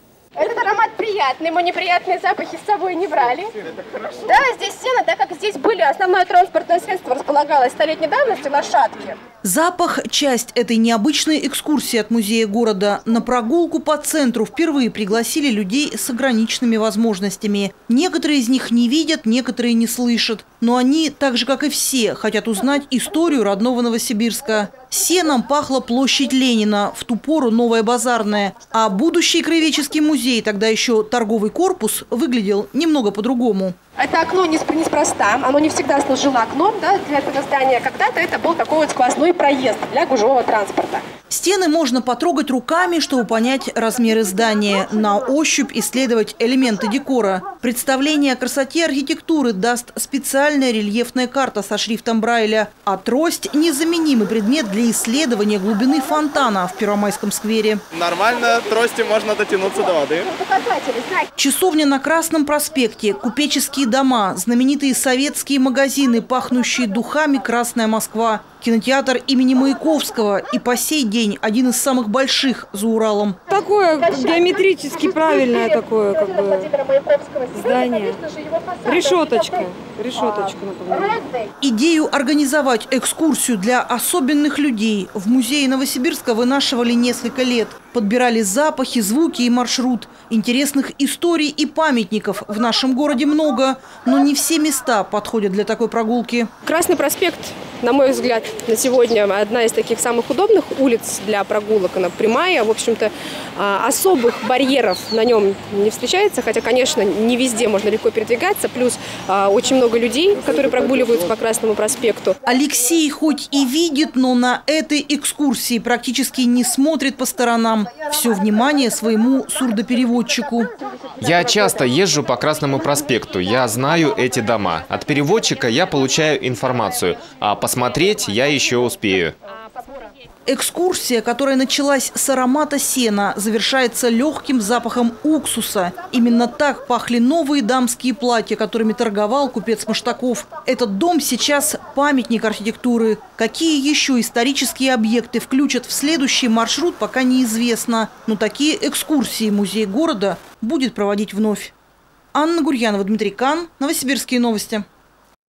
Этот аромат приятный, мы неприятные запахи с собой не брали. Да, здесь сено, так как здесь были основное транспортное средство располагалось столетней давности лошадки. Запах – часть этой необычной экскурсии от музея города. На прогулку по центру впервые пригласили людей с ограниченными возможностями. Некоторые из них не видят, некоторые не слышат. Но они, так же как и все, хотят узнать историю родного Новосибирска. Сеном пахла площадь Ленина, в ту пору новая базарная. А будущий краеведческий музей, тогда еще торговый корпус, выглядел немного по-другому. Это окно неспроста, оно не всегда служило окном да, для этого здания. Когда-то это был такой вот сквозной проезд для гужевого транспорта. Стены можно потрогать руками, чтобы понять размеры здания. На ощупь исследовать элементы декора. Представление о красоте архитектуры даст специальная рельефная карта со шрифтом Брайля. А трость – незаменимый предмет для исследования глубины фонтана в Первомайском сквере. Нормально тростью можно дотянуться до воды. Часовня на Красном проспекте, купеческие дома, знаменитые советские магазины, пахнущие духами «Красная Москва» кинотеатр имени Маяковского и по сей день один из самых больших за Уралом. Такое геометрически правильное такое как бы, здание. Решеточка. Решеточка, напоминаю. Идею организовать экскурсию для особенных людей в музее Новосибирска вынашивали несколько лет. Подбирали запахи, звуки и маршрут. Интересных историй и памятников в нашем городе много, но не все места подходят для такой прогулки. Красный проспект на мой взгляд, на сегодня одна из таких самых удобных улиц для прогулок. Она прямая, в общем-то, а, особых барьеров на нем не встречается, хотя, конечно, не везде можно легко передвигаться, плюс а, очень много людей, которые прогуливаются по Красному проспекту. Алексей хоть и видит, но на этой экскурсии практически не смотрит по сторонам. Все внимание своему сурдопереводчику. Я часто езжу по Красному проспекту, я знаю эти дома. От переводчика я получаю информацию, а по посмотреть я еще успею. Экскурсия, которая началась с аромата сена, завершается легким запахом уксуса. Именно так пахли новые дамские платья, которыми торговал купец Маштаков. Этот дом сейчас памятник архитектуры. Какие еще исторические объекты включат в следующий маршрут, пока неизвестно. Но такие экскурсии музей города будет проводить вновь. Анна Гурьянова, Дмитрий Кан, Новосибирские новости.